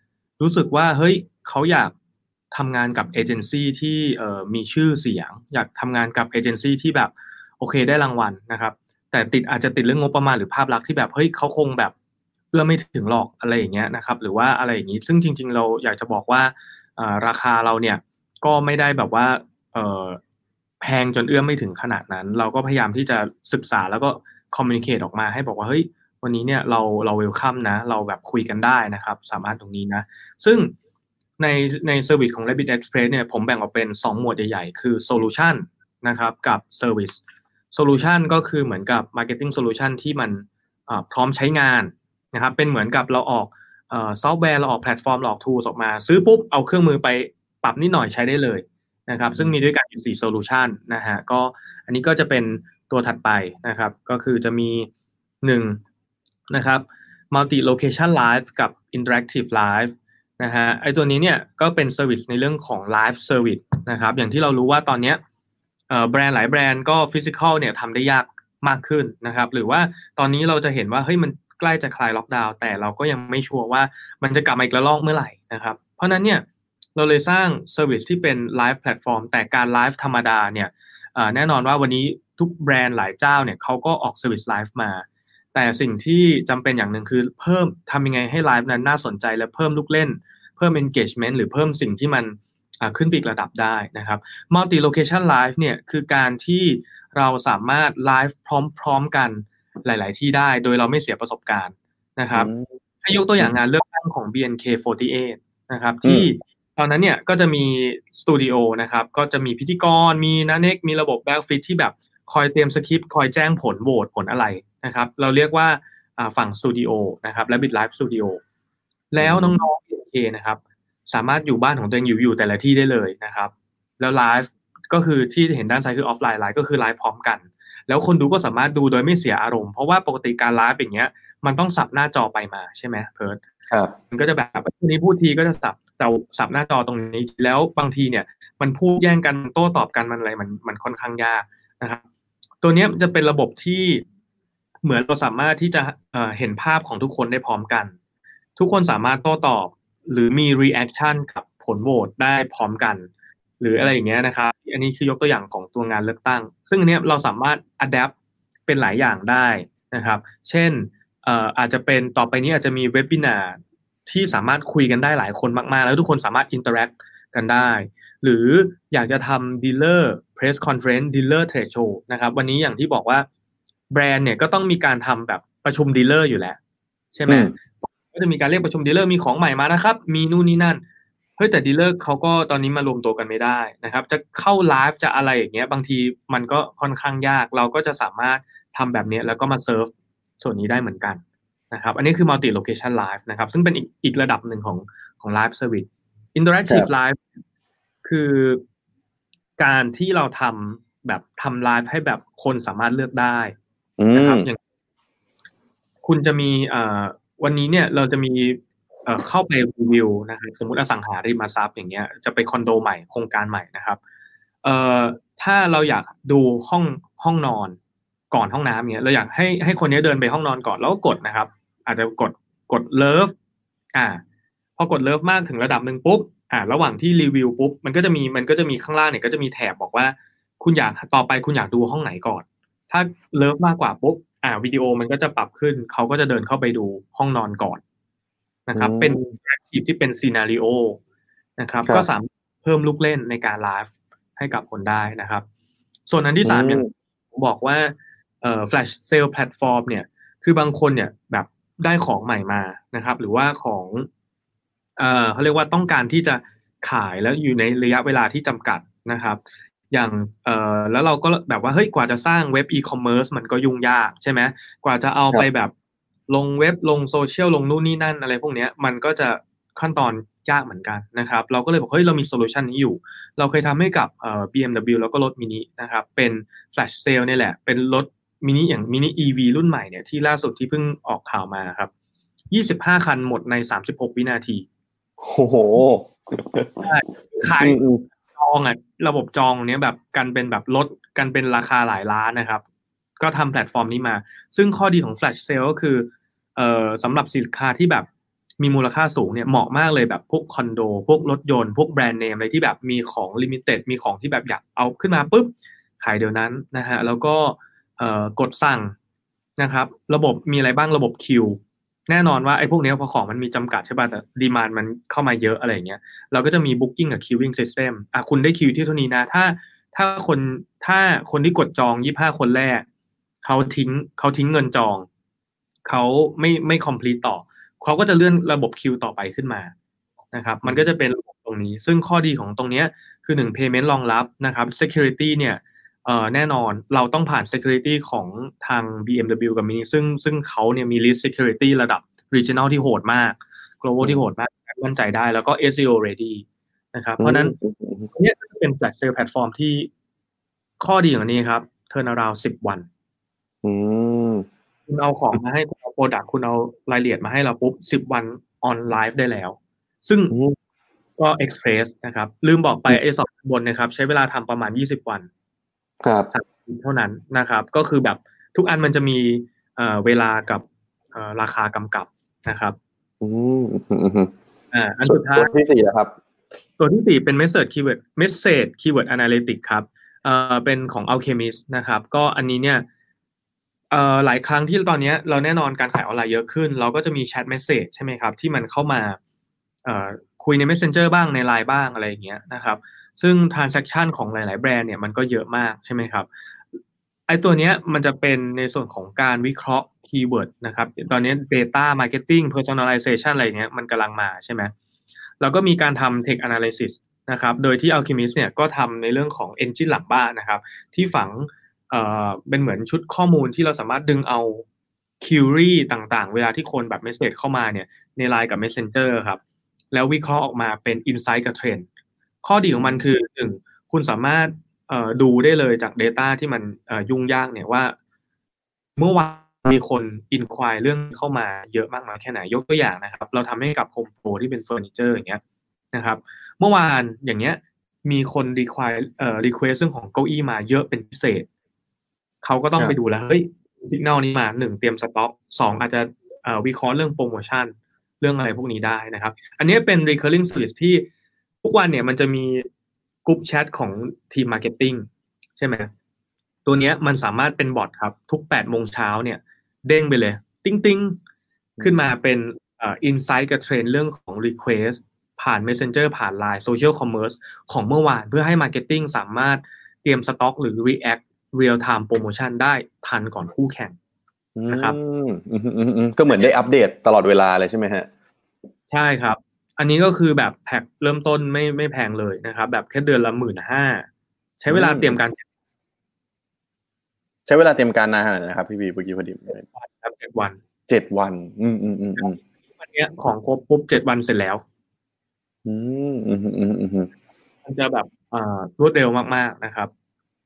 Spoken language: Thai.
รู้สึกว่าเฮ้ยเขาอยากทำงานกับเอเจนซี่ที่เอ่อมีชื่อเสียง อยากทำงานกับเอเจนซี่ที่แบบโอเคได้รางวัลนะครับ แต่ติดอาจจะติดเรื่องงบประมาณหรือภาพลักษณ์ที่แบบเฮ้ยเขาคงแบบเอื้อไม่ถึงหรอกอะไรอย่างเงี้ยนะครับ หรือว่าอะไรอย่างนี้ ซึ่งจริง ๆ เราอยากจะบอกว่าราคาเราเนี่ยก็ไม่ได้แบบว่าเแพงจนเอื้อมไม่ถึงขนาดนั้น เราก็พยายามที่จะศึกษาแล้วก็คอมมิ n นิเค e ออกมาให้บอกว่าเฮ้ยวันนี้เนี่ยเราเราเวลคัมนะ เราแบบคุยกันได้นะครับ สามารถตรงนี้นะ ซึ่งในในเซอร์วิสของ Rabbit Express เนี่ยผมแบ่งออกเป็น 2 หมวดใหญ่ๆ คือ Solution นะครับกับ Service Solution ก็คือเหมือนกับ Marketing Solution ที่มันพร้อมใช้งานนะครับเป็นเหมือนกับเราออกซอฟต์แวร์เราออกแพลตฟอร์มเราออก tools ออกมา ซื้อปุ๊บเอาเครื่องมือไปปรับนิดหน่อยใช้ได้เลยนะครับซึ่งมีด้วยกันอยู่4 Solution นะฮะก็อันนี้ก็จะเป็นตัวถัดไปนะครับก็คือจะมี1นะครับ Multi Location Live กับ Interactive Live นะฮะไอตัวนี้เนี่ยก็เป็นเซอร์วิสในเรื่องของ Live Service นะครับอย่างที่เรารู้ว่าตอนเนี้ย แบรนด์หลายแบรนด์ก็ฟิสิกอลเนี่ยทำได้ยากมากขึ้นนะครับ หรือว่าตอนนี้เราจะเห็นว่าเฮ้ยมันใกล้จะคลายล็อกดาวน์แต่เราก็ยังไม่ชัวร์ว่ามันจะกลับมาอีกระลอกเมื่อไหร่นะครับ เพราะนั้นเนี่ยเราเลยสร้างเซอร์วิสที่เป็นไลฟ์แพลตฟอร์มแต่การไลฟ์ธรรมดาเนี่ยแน่นอนว่าวันนี้ทุกแบรนด์หลายเจ้าเนี่ยเขาก็ออกเซอร์วิสไลฟ์มา แต่สิ่งที่จำเป็นอย่างหนึ่งคือเพิ่มทำยังไงให้ไลฟ์นั้นน่าสนใจและเพิ่มลูกเล่น เพิ่ม engagement หรือเพิ่มสิ่งที่มัน ขึ้นไปอีกระดับได้นะครับ multi location live เนี่ยคือการที่เราสามารถไลฟ์พร้อมๆกันหลาย ๆ ที่ได้โดยเราไม่เสียประสบการณ์นะครับให้ยกตัวอย่างงานเลือกตั้งของ BNK48 นะครับอืมที่ตอนนั้นเนี่ยก็จะมีสตูดิโอนะครับก็จะมีพิธีกรมีนัเน็กมีระบบแบ็กฟิตที่แบบคอยเตรียมสคริปต์คอยแจ้งผลโหวตผลอะไรนะครับ เราเรียกว่าอ่าฝั่งสตูดิโอนะครับและบิดไลฟ์สตูดิโอแล้วน้องๆ BNK นะครับ สามารถอยู่บ้านของตัวเองอยู่อยู่แต่ละที่ได้เลยนะครับ แล้วไลฟ์ก็คือที่เห็นด้านซ้ายคือออฟไลน์ไลฟ์ก็คือไลฟ์พร้อมกัน แล้วคนดูก็สามารถดูโดยไม่เสียอารมณ์เพราะว่าปกติการไลฟ์อย่างเงี้ย มันต้องสับหน้าจอไปมาใช่ไหมเพิร์ดครับมันก็จะแบบทีนี้พูดทีก็จะสับแต่สับหน้าจอตรงนี้ แล้วบางทีเนี่ย มันพูดแย่งกันโต้ตอบกันมันอะไรมันมันค่อนข้างยากนะครับตัวเนี้ยจะเป็นระบบที่เหมือนเราสามารถที่จะเอ่อเห็นภาพของทุกคนได้พร้อมกัน ทุกคนสามารถโต้ตอบ หรือมี reaction กับผลโหวตได้พร้อมกัน หรืออะไรอย่างเงี้ยนะครับ อันนี้คือยกตัวอย่างของตัวงานเลือกตั้ง ซึ่งอันเนี้ยเราสามารถ adapt เป็นหลายอย่างได้นะครับ เช่นเอ่ออาจจะเป็นต่อไปนี้อาจจะมีเว็บ i ินาที่สามารถคุยกันได้หลายคนมากๆ แล้วทุกคนสามารถอินเตอร์แอคกันได้ หรืออยากจะทำดีลเลอร์เพรสคอนเฟรนซ์ดีลเลอร์เทรดโชว์นะครับวันนี้อย่างที่บอกว่าแบรนด์เนี่ยก็ต้องมีการทำแบบประชุมดีลเลอร์อยู่แล้ว ใช่ไหม ก็จะมีการเรียกประชุมดีลเลอร์มีของใหม่มานะครับ มีนู่นนี่นั่นเฮ้ยแต่ดีลเลอร์เขาก็ตอนนี้มารวมตัวกันไม่ได้นะครับ จะเข้าไลฟ์จะอะไรอย่างเงี้ย บางทีมันก็ค่อนข้างยาก เราก็จะสามารถทำแบบเนี้ยแล้วก็มาเซิร์ฟส่วนนี้ได้เหมือนกันนะครับ อันนี้คือ multi location live นะครับ ซึ่งเป็นอีกอีกระดับหนึ่งของของ live service interactive ครับ live คือการที่เราทำแบบทำไลฟ์ให้แบบคนสามารถเลือกได้อืนะครับมอย่างคุณจะมีเอ่อ วันนี้เนี่ยเราจะมีเข้าไปรีวิวนะครับสมมติอสังหาริมทรัพย์อย่างเงี้ยจะไปคอนโดใหม่โครงการใหม่นะครับเอ่อถ้าเราอยากดูห้องห้องนอนก่อนห้องน้ำเงี้ยเราอยากให้ให้คนนี้เดินไปห้องนอนก่อนแล้วก็กดนะครับ อาจจะกดกดเลิฟอ่าพอกดเลิฟมากถึงระดับหนึ่งปุ๊บอ่าระหว่างที่รีวิวปุ๊บมันก็จะมีมันก็จะมีข้างล่างเนี่ยก็จะมีแถบบอกว่า คุณอยากต่อไปคุณอยากดูห้องไหนก่อน ถ้าเลิฟมากกว่าปุ๊บ อ่าวิดีโอมันก็จะปรับขึ้น เขาก็จะเดินเข้าไปดูห้องนอนก่อนนะครับอืมเป็นแอคทีฟที่เป็นซีนารีโอนะครับครับก็สามารถเพิ่มลูกเล่นในการไลฟ์ให้กับคนได้นะครับ ส่วนอันที่สามอืมอย่างผมบอกว่าเอ่อ flash sale platform เนี่ย คือบางคนเนี่ยแบบได้ของใหม่มานะครับ หรือว่าของเอ่อเขาเรียกว่าต้องการที่จะขายแล้วอยู่ในระยะเวลาที่จำกัดนะครับ อย่างเอ่อแล้วเราก็แบบว่าเฮ้ยกว่าจะสร้างเว็บอีคอมเมิร์ซมันก็ยุ่งยากใช่ไหมกว่าจะเอาไปแบบลงเว็บลงโซเชียลลงนู่นนี่นั่นอะไรพวกเนี้ยมันก็จะขั้นตอนยากเหมือนกันนะครับ เราก็เลยบอกเฮ้ยเรามีโซลูชันนี้อยู่ เราเคยทำให้กับเอ่อ BMW แล้วก็รถมินินะครับเป็น flash sale เนี่ยแหละ เป็นรถมินิอย่างมินิ EV รุ่นใหม่เนี่ยที่ล่าสุดที่เพิ่งออกข่าวมาครับ25คันหมดใน36วินาที โอ้โหขายอืมอืมจองอะ ระบบจองเนี้ยแบบกันเป็นแบบลดกันเป็นราคาหลายล้านนะครับ ก็ทำแพลตฟอร์มนี้มา ซึ่งข้อดีของ Flash Sale ก็คือเอ่อสำหรับสินค้าที่แบบมีมูลค่าสูงเนี่ยเหมาะมากเลยแบบพวกคอนโด พวกรถยนต์พวกแบรนด์เนมอะไรที่แบบมีของลิมิเต็ดมีของที่แบบอยากเอาขึ้นมาปุ๊บขายเดี๋ยวนั้นนะฮะแล้วก็กดสั่งนะครับ ระบบมีอะไรบ้างระบบคิว แน่นอนว่าไอ้พวกนี้พอของมันมีจำกัดใช่ป่ะแต่ดีมานมันเข้ามาเยอะอะไรเงี้ยเราก็จะมี booking กับ queuing system อะคุณได้คิวที่เท่านี้นะ ถ้าถ้าคนถ้าคนที่กดจองยี่ห้าคนแรกเขาทิ้งเขาทิ้งเงินจองเขาไม่ไม่ complete ต่อเขาก็จะเลื่อนระบบคิวต่อไปขึ้นมานะครับ มันก็จะเป็นระบบตรงนี้ ซึ่งข้อดีของตรงนี้คือหนึ่ง payment รองรับนะครับ security เนี่ย เอ่อแน่นอนเราต้องผ่าน security ของทาง BMW กับ Mini ซึ่งซึ่งเขาเนี่ยมี list security ระดับ regional ที่โหดมาก global ที่โหดมากมั่นใจได้แล้วก็ SEO ready นะครับ เพราะฉะนั้นอืมอืมอืมเนี่ยจะเป็น flash sale platform ที่ข้อดีของอันนี้ครับ turn around สิบวันอืมคุณเอาของมาให้คุณเอาโปรดักคุณเอารายละเอียดมาให้เราปุ๊บสิบวันออนไลฟ์ได้แล้ว ซึ่งอืมก็ express นะครับ ลืมบอกไปไอ้สองบนนะครับ ใช้เวลาทำประมาณยี่สิบวัน ครับเท่านั้นนะครับ ก็คือแบบทุกอันมันจะมีเอ่อเวลากับเอ่อราคากำกับนะครับอืมอืมอืมอืมอ่าอันส่วสุนดท้ายตัวที่สี่นะครับ ตัวที่สี่เป็น message keyword message keyword analytics ครับเอ่อเป็นของ Alchemist นะครับ ก็อันนี้เนี่ยเอ่อหลายครั้งที่ตอนเนี้ยเราแน่นอนการขายออนไลน์เยอะขึ้น เราก็จะมีแชท message ใช่ไหมครับ ที่มันเข้ามาเอ่อคุยใน messenger บ้างใน Line บ้างอะไรอย่างเงี้ยนะครับ ซึ่ง transaction ของหลาย ๆ แบรนด์เนี่ยมันก็เยอะมากใช่ไหมครับไอตัวเนี้ยมันจะเป็นในส่วนของการวิเคราะห์คีย์เวิร์ดนะครับตอนนี้ data marketing personalization อะไรเงี้ยมันกำลังมาใช่ไหมแล้วก็มีการทำ text analysis นะครับโดยที่ Alchemist เนี่ยก็ทำในเรื่องของ engine หลังบ้านนะครับ ที่ฝังเอ่อเป็นเหมือนชุดข้อมูลที่เราสามารถดึงเอา query ต่าง ๆ เวลาที่คนแบบ message เข้ามาเนี่ยใน Line กับ Messenger ครับแล้ววิเคราะห์ออกมาเป็น insight กับ trend ข้อดีของมันคือหนึ่งคุณสามารถเอ่อดูได้เลยจาก Data ที่มันเอ่อยุ่งยากเนี่ยว่า เมื่อวานมีคนอินควายเรื่องเข้ามาเยอะมากน้อยแค่ไหนยกตัวอย่างนะครับ เราทำให้กับ Home Pro ที่เป็นเฟอร์นิเจอร์อย่างเงี้ยนะครับ เมื่อวานอย่างเงี้ย มีคนรีควายเอ่อรีเควสเรื่องของเก้าอี้มาเยอะเป็นพิเศษ เขาก็ต้องครับไปดูแล้วเฮ้ยสิกแนลนี้มาหนึ่งเตรียมสต็อกสองอาจจะเอ่อวิเคราะห์เรื่องโปรโมชั่น เรื่องอะไรพวกนี้ได้นะครับ อันนี้เป็น recurring service ที่ ทุกวันเนี่ยมันจะมีกลุ่มแชทของทีมมาร์เก็ตติ้งใช่ไหมตัวเนี้ยมันสามารถเป็นบอทครับ ทุกแปดโมงเช้าเนี่ย เด้งไปเลย ติ้งติ้งขึ้นมาเป็นเอ่ออินไซต์กับเทรนเรื่องของ Request ผ่าน Messenger ผ่าน Line Social Commerce ของเมื่อวานเพื่อให้ Marketing สามารถเตรียมสต็อกหรือ React Real Time Promotion ได้ทันก่อนคู่แข่งนะครับอืมอืมอืมอืมก็เหมือนได้อัปเดตตลอดเวลาเลยใช่ไหมฮะ ใช่ครับ อันนี้ก็คือแบบแพ็คเริ่มต้นไม่ไม่แพงเลยนะครับ แบบแค่เดือนละหมื่นห้าใช้เวลาอืมเตรียมการ ใช้เวลาเตรียมการนานขนาดไหนนะครับพี่บีเมื่อกี้พอดีครับเจ็ดวันเจ็ดวัน อืมอืมอืมอืมวันเนี้ยของครบปุ๊บเจ็ดวันเสร็จแล้ว อืมอืมอืมอืมอืมมันจะแบบเอ่อรวดเร็วมากๆนะครับ